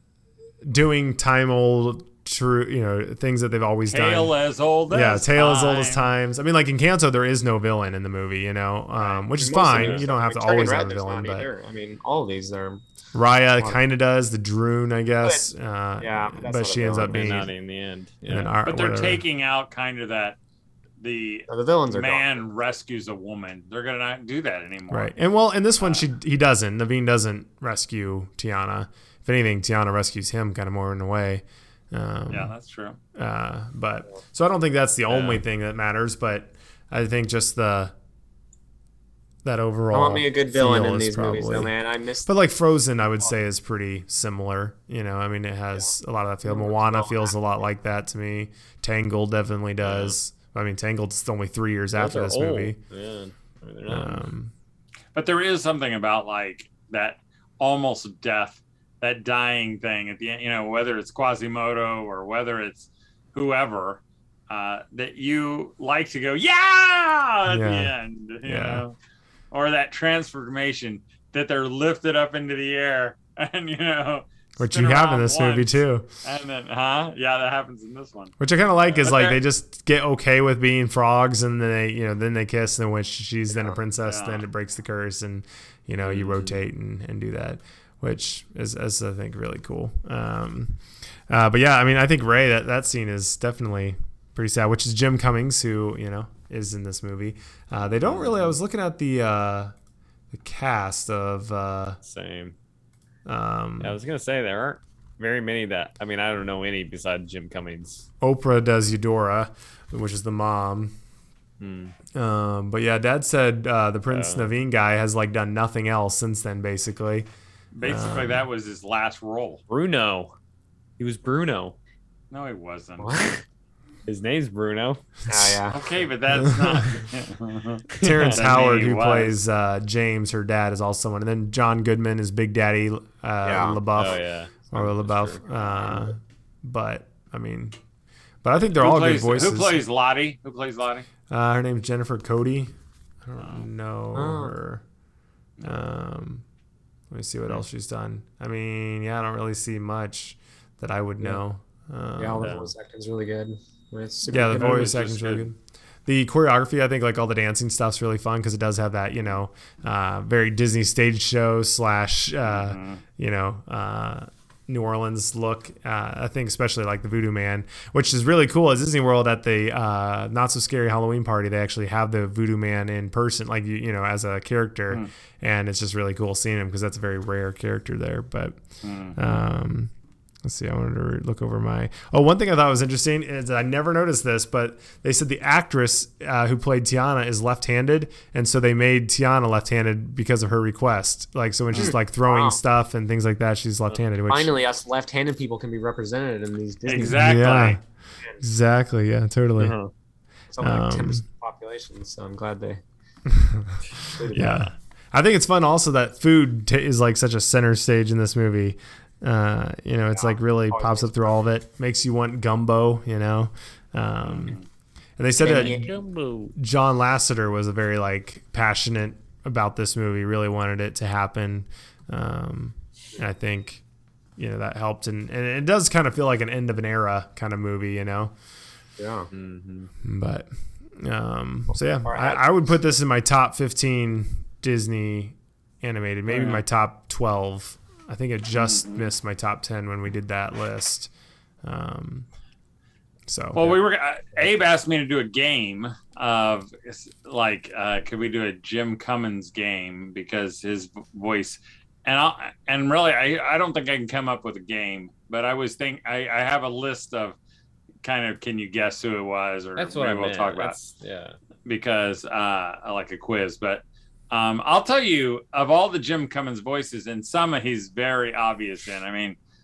doing time old true, you know, things that they've always Tale done. as old as Yeah, as tale as old as times. I mean, like Encanto, there is no villain in the movie, you know, um, which is Most fine. You don't have to like, Turning always Red, have a villain, not but either. I mean, all of these are. Raya kind of does the Druun, I guess. uh, yeah, but but she ends up being. not in the end. and then Yeah. Ar- But they're whatever. taking out kind of that the The villains are man gone. rescues a woman. They're gonna not do that anymore. Right. And well, in this one, she he doesn't. Naveen doesn't rescue Tiana. If anything, Tiana rescues him kind of more in a way. Um, Yeah, that's true. Uh, but so I don't think that's the only thing that matters. But I think just the that overall. I overall. want me a good villain in is these movies, though, man. I missed. But like Frozen, I would say is pretty similar. You know, I mean, it has a lot of that feel. Yeah. Moana feels a lot like that to me. Tangled definitely does. I mean, Tangled's only three years Those after this old. movie. Yeah. I mean. Um, But there is something about like that almost death, that dying thing at the end. You know, whether it's Quasimodo or whether it's whoever. Uh, that you like to go, yeah, at the end, you Yeah. know, or that transformation that they're lifted up into the air, and you know, which you have in this movie too. And then, huh? Yeah, that happens in this one. Which I kind of like is But like they're- just get okay with being frogs, and then they, you know, then they kiss, and when she's then a princess, Yeah. then it breaks the curse, and you know, you rotate and, and do that, which is, is I think really cool. Um, uh, but yeah, I mean, I think Ray that that scene is definitely pretty sad. Which is Jim Cummings, who you know is in this movie. Uh, they don't really. I was looking at the uh, the cast of. Uh, Same. Um, I was gonna say there aren't very many that I mean I don't know any besides Jim Cummings. Oprah does Eudora, which is the mom. Hmm. Um, but yeah, Dad said uh, the Prince Oh. Naveen guy has like done nothing else since then, basically. Basically, Um, that was his last role. Bruno. He was Bruno. No, he wasn't. What? His name's Bruno. Oh yeah. Okay, but that's not. Terrence I Howard, who was. plays uh, James, her dad, is also someone, and then John Goodman is Big Daddy uh, La Bouff Oh yeah. or That's La Bouff. Uh, but I mean, but I think they're who all plays, good voices. Who plays Lottie? Who plays Lottie? Uh, her name's Jennifer Cody. I don't Oh. know Oh. her. Um, let me see what else she's done. I mean, yeah, I don't really see much that I would Yeah. know. Um, Yeah, all the Yeah. voice acting's really good. It's super yeah, the good. Good. voice Just acting's really good. good. The choreography, I think, like all the dancing stuff's really fun because it does have that, you know, uh, very Disney stage show slash, uh, Mhm. you know, uh, New Orleans look. Uh, I think especially like the Voodoo Man, which is really cool at Disney World at the uh, not so scary Halloween party. They actually have the Voodoo Man in person, like you, you know, as a character, Hmm. and it's just really cool seeing him because that's a very rare character there. But Mhm. um, let's see. I wanted to look over my. Oh, one thing I thought was interesting is that I never noticed this, but they said the actress uh, who played Tiana is left-handed, and so they made Tiana left-handed because of her request. Like, so when she's like throwing Wow. stuff and things like that, she's left-handed. Which, Finally, us left-handed people can be represented in these Disney. Exactly. Yeah. exactly. Yeah, totally. Uh-huh. It's only like ten Um, percent of the population, so I'm glad they. Yeah. I think it's fun also that food t- is like such a center stage in this movie. Uh, you know, it's like really Always pops up through all of it, makes you want gumbo, you know. Um, and they said that John Lasseter was a very like passionate about this movie, really wanted it to happen. Um, and I think, you know, that helped. And, and it does kind of feel like an end of an era kind of movie, you know. Yeah. Mhm. But um, so yeah, I, I would put this in my top 15 Disney animated, maybe Yeah. my top 12. I think it just missed my top 10 when we did that list. Um, so Well, we were. Uh, Abe asked me to do a game of like, uh, could we do a Jim Cummings game because his voice, and I and really, I I don't think I can come up with a game, but I was think I I have a list of kind of can you guess who it was or That's what I maybe we'll talk about That's, yeah. because uh, I like a quiz. But um, I'll tell you, of all the Jim Cummings voices, and some he's very obvious in. I mean,